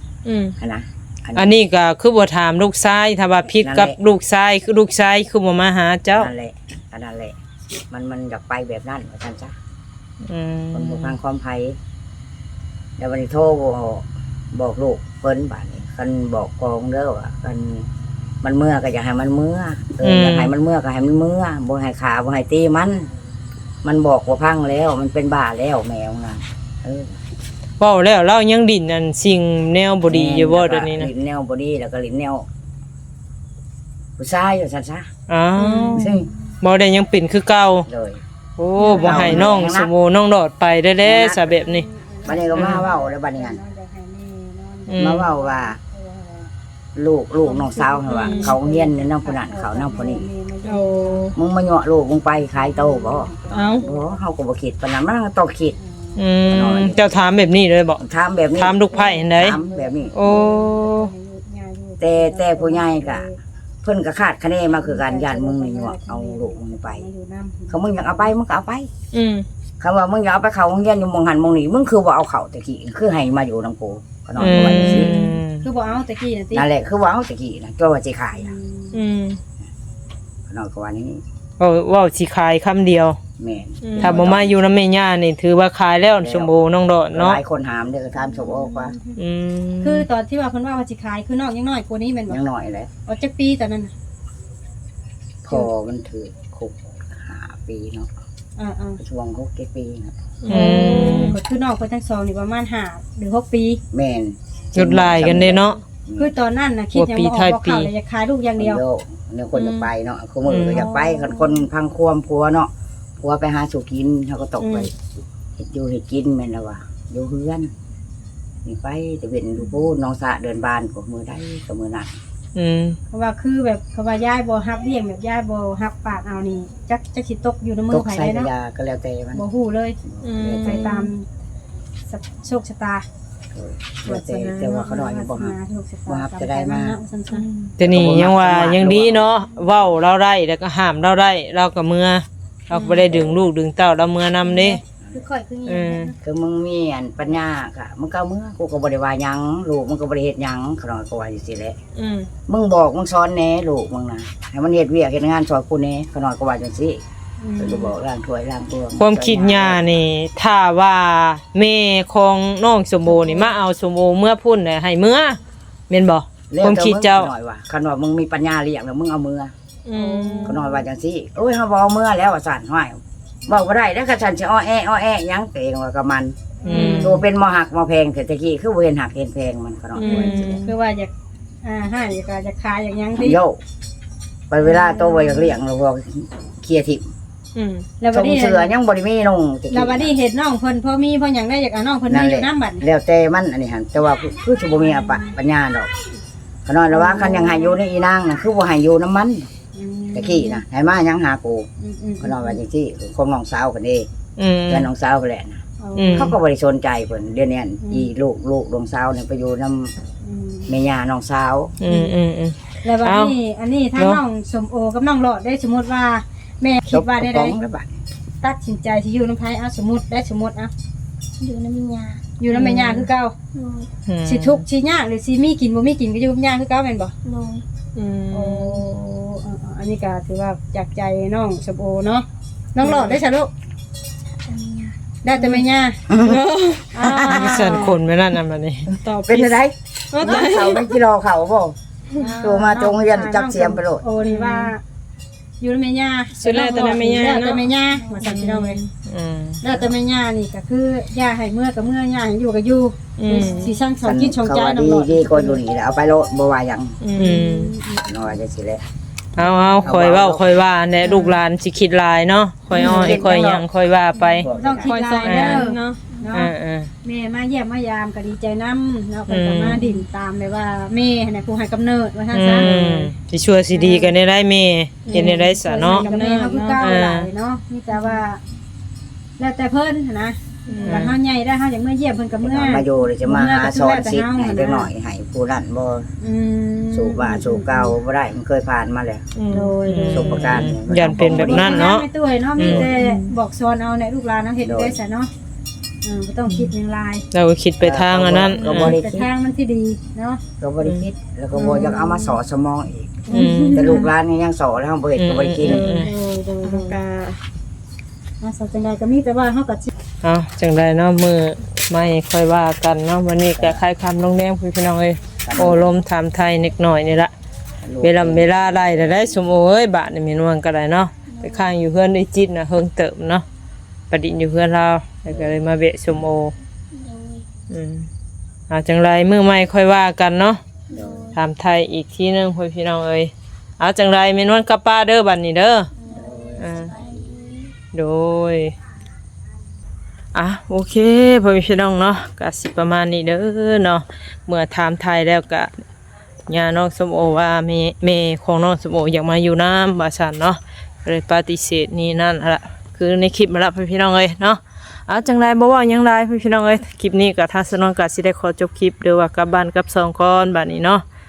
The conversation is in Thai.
อืมหันนะอันนี้ก็คือบ่ถามลูกชายถ้าว่าผิดกับนั่นแหละลูกชายคือลูกชายคือบ่มาหาเจ้านั่นแหละอันนั้นแหละ มันมันอยากไปแบบนั้นว่าซั่นจ้ะอืมคนบ่ฟังความไผแล้ววันนี้โทรบอกบอกลูกเพิ่นบัดนี้คันบอกกองเด้อว่าคันมันเมื่อก็อยากให้มันเมื่อเอออยากให้มันเมื่อก็ให้มันเมื่อบ่ให้ขาบ่ให้ตีมัน มันบอกว่าพังแล้ว มันเป็นบ้าแล้วแมวน่ะเออ เว้าแล้วเรายังดิ้นอันสิ่งแนวบ่ดีอยู่บ่เดี๋ยวนี้นะลิ้นแนวบ่ดีแล้วก็ลิ้นแนวผู้ชายอยู่ซั่นซะอ้าวซึ่งบ่ได้ยังเป็นคือเก่าเลยโอ้บ่ให้น้องสมโมน้องดอดไปได้แล้ซะแบบนี้ บัดนี้ก็มาเว้าแล้วบัดนี้หั่นอืมมาเว้าว่า ลูกลูกน้องสาวเขาว่าเขาเฮียนในน้องคนนั้นเขาน้องคนนี้โอ้มึงมาเหยาะลูกมึงไปขายโตบ่เอา บ่เฮาก็บ่คิดปานนั้นมันก็ต้องคิด อืมเจ้าถามแบบนี้เลยบ่ถามแบบนี้ถามลูกไผ่เห็นไดถามแบบนี้ โอ้ แต่แต่ผู้ใหญ่ก็เพิ่นก็คาดคะเนมาคือการญาติมึงนี่เหยาะเอาลูกมึงไป เขามึงอยากเอาไปมึงก็เอาไปอืมคำว่ามึงอยากเอาไปเขาโรงเรียนอยู่มองหันมองนี่มึงคือบ่เอาเขาตะกี้คือให้มาอยู่นำกูก็นอนอืไว้สิมคือบอกเอาตะกี้นะตินั่นแหละคือว่าเอาตะกี้นะตัวว่าสิขายนะอืม ก็นอนก็ว่านี้ เว้าเว้าสิขายคำเดียว แม่นอืม ถ้าบ่มาอยู่นำแม่ย่านี่ถือว่าขายแล้วสมโมน้องดอดเนาะหลายคนถามเด้อก็ถามชมโอ้ว่าอืมคือตอนที่ว่าเพิ่นว่าว่าสิขายคือน้องยังน้อยกว่านี้แม่นบ่ยังน้อยแหละเอาจักปีตอนนั้นน่ะพอมันถือคุกหาปีเนาะอ่าช่วงหกเจ็ดปีนะอืมๆก็คือน้องเพิ่นทั้งสองนี่ประมาณ5หรือ6ปี แม่น หยุดลายกันเด้เนาะ คือตอนนั้นน่ะคิดยังบ่ออกหัวปีท้ายบ่ปีเข้าเลยจะขายลูกอย่างเดียวโยกเนี่ยคนจะไปเนาะคนมืออืมก็อยากไปคนคนพังควมพัวเนาะพัวไปหาสุกินเขาก็ตกไปเห็ดอยู่เห็ดกินแม่นแล้วว่ะอยู่เฮือนนี่ไปแต่เป็นดูพูน้องสะเดินบานกับมือได้กับมือนั้นอืมเพราะว่าคือแบบเขาว่ายายบ่ฮับเลี้ยงแบบยายบ่ฮับปากเอานี่จักจักสิตกอยู่ในมืตอกไผใส่เลยกระเนาะยาก็แล้วแต่มันบ่ฮู้เลยอืมไปตามโชคชะตา เออแล้วแต่แต่ว่าเขาหน่อยบ่ฮับโชคชะตาบ่ฮับจะได้มาสั้นแต่นี่ยังว่ายังดีเนาะเว้าเราได้แล้วก็ห้ามเราได้เราก็เมื่อเราก็บ่ได้ดึงลูกดึงเต้าเราเมื่อนำเด้ๆคือค่อยคือเออคือมึงมีอันปัญญาค่ะมึงก็เอามือกูก็บริวาหยังลูกมึงก็บริเหตุหยังเขาหน่อยก็ว่าอยู่สิแหละ อืมมึงบอกมึงสอนแหน่ลูกมึงนะให้มันเฮ็ดเวียกเฮ็ดงานสอนกูแหน่เขาหน่อยก็ว่าจังซี่ เพิ่นก็บอกล้างถ้วยล้างตัวความคิดย่านี่ถ้าว่าแม่ของน้องสมโบนี่มาเอาสมโบเมื่อพุ่นน่ะให้เมื่อแม่นบ่แล้วความแต่คิดเจ้า หน่อยว่าคันว่ามึงมีปัญญาเลี้ยงแล้วมึงเอามืออืมเขาหน่อยว่าจังซี่โอ้ยเฮาบ่เอามือแล้วว่าสั่นห้อยบอกบ่ได้แล้วก็ฉันสิอ้อแออ้อแอหยังเตงว่ากับมันอืม ตัวเป็นมหักมแพงแต่ตะกี้คือบ่เห็นหักเห็นแพงมันเขาหน่อยว่าจังซี่ คือว่าอยากอ่าให้อยากจะขายอย่างหยังติโยไปเวลาโตไว้อยากเลี้ยงแล้วพอเคลียร์ทิพ อืมแล้วทบัดงนี้เสือยังบริมีนงตะกี้แล้วบัดนี้เฮ็ดน้องเพิ่นพอมีพอหยังได้อยากเอาน้องเพิ่นมาอยู่น้ำบัดนี้แล้วแต่มันอันนี้หันแต่ว่าคือสิบ่มีอปะปัญญาดอกขน้อยระว่าคันยังให้อยู่ในอีนางน่ะคือบ่ให้อยู่น้ำมันตะกี้น่ะให้มายังหากูอืมอืมขน้อยว่าจังซี่ของน้องสาวกันเด้อืม เพื่อนน้องสาวกันแหละนะอืม เขาก็บ่ได้สนใจเพิ่นเดี๋ยวนี้อันอีลูกลูกน้องสาวเนี่ยไปอยู่นํอืมแม่ย่าน้องสาว อืมอืมอืม แล้ววันเอ้านี้อันนี้ถ้าเนาะน้องสมโอกับน้องหลอดได้สมมติว่า แม่คิดว่าได้ตไดบกระป๋องแล้วบัดตัดสินใจที่อยู่น้ำไผเอาสมมติได้สมมติเอาอยู่น้ำมียาอยู่น้ำแม่ย่าคือเก่าโดยอืมสิทุกข์สิยากหรือสิมีกินบ่มีกินก็อยู่กับย่าคือเก่าแม่นบ่โดยอืมโอ้เออๆอันนี้ก็ถือว่าจากใจน้องสมโอเนาะน้องหลอดได้ซะลูกน้ำมียาได้แต่แม่ย่าอ่ามีส่วนคนไว้นั่นน่ะบัดนี้ตอบเป็นอะไรเขาไม่กิโลเขาบ่ โทรมาจงเรียนจับเสียมไปโลด โอ้นี่ว่า อยู่ในแม่ย่าสุดแล้วแต่แม่ย่าแล้วแต่เนาะแม่ย่ามาสั่งพี่น้องเลยอืม แล้วแต่แม่ย่านี่ก็คือย่าให้เมื่อกับเมื่อย่าให้อยู่กับอยู่อืมสีช่างสองคิดชองเขาใจว่าน้องดีหลอดดีก็อยู่นี่แหละเอาไปโลดบ่ว่าหยังอือืมมน้อยจะสิแหละเอาเอาคอยเว้าคอยว่าแน่ลูกหลานสิคิดหลายเนาะคอยอ้อยคอยหยังคอยว่าไป ต้องคิดคอยลาสอยนเด้อเนาะ เนาะเออเออ แม่มาเยี่ยมมายามก็ดีใจน้ำเนาะอืเพิ่นมก็มาดิ่นตามเลยว่าแม่ให้ผู้ให้กำเนิดว่าท่านอืซะมสิชั่วสิดีกันได้ได้แม่เห็นได้ได้ซะเนาะ กับแม่เขาคือเก่าเออหลายเนาะนี่แต่ว่า แล้วแต่เพิ่นนะบัดเฮาใหญ่ได้เฮาอยากเมื่อเยี่ยมเพิ่นก็เมื่อ มาอยู่เลยจะมาหาสอนสิทธิ์ให้เด็กหน่อยให้ผู้นั้นบ่อืมสู่บ้าสู่เก่าบ่ได้มันเคยผ่านมาแล้วโดยอืมประสบการณ์ ยันเป็นแบบนั้น เนาะ ไม่ตุ้ยเนาะมีแต่บอกสอนเอาในลูกหลานเนาะเฮ็ดได้ซะเนาะ อืมบ่ต้องคิดอย่างไรเราก็คิดไปทางอันนั้นก็บ่ได้ แต่คิดทางมันที่ดีเนาะก็บ่ได้คิดแล้วก็บ่อยากเอามาสอนสมองอีก อืม แต่ลูกหลานนี่ยังสอนแล้วบ่เฮ็ดก็บ่ได้กิน อืม โดยโดยโดยกาอาสาจังใดก็มีแต่ว่าเฮาก็สิเอาจังไดเนาะมือไม่ค่อยว่ากันเนาะวันนี้ก็คล้ายคำลงแดงพี่น้องเอ้ยโอ้ลมถามไทยนิดหน่อยนี่ละเวลาเวลาได้แต่ได้สมโอเอ้ยบาทนี่มีนวลก็ได้เนาะไปข้างอยู่เพื่อนได้จิตนะเฮิงเติมเนาะ ประดิษฐ์อยู่เพื่อนเราแล้วก็เลยมาเวะสมโอ โดยอืมเอาจังไรมือไม่ค่อยว่ากันเนาะโดยถามไทยอีกทีหนึงพี่น้องเอ้ยเอาจังไรมีนวลกับป้าเด้อบัดนี้เด้ออ่าโดย อะโอเคพ่อพี่น้องเนาะก็สิประมาณนี้เด้อเนาะเมื่อถามไทยแล้วก็ญาน้องสมโอว่าแม่แม่ของน้องสมโออยากมาอยู่น้ำบาสันเนาะก็เลยปฏิเสธนี่นั่นอะละ คือในคลิปมาละพ่อพี่น้องเอ้ยเนาะเอาจังไรบ่ว่ายังไรพี่น้องเอ้ยคลิปนี้ก็ทางสนองก็สิได้ขอจบคลิปเดี๋ยว่ากับบ้านกับสองก้อนบ้านี้เนาะ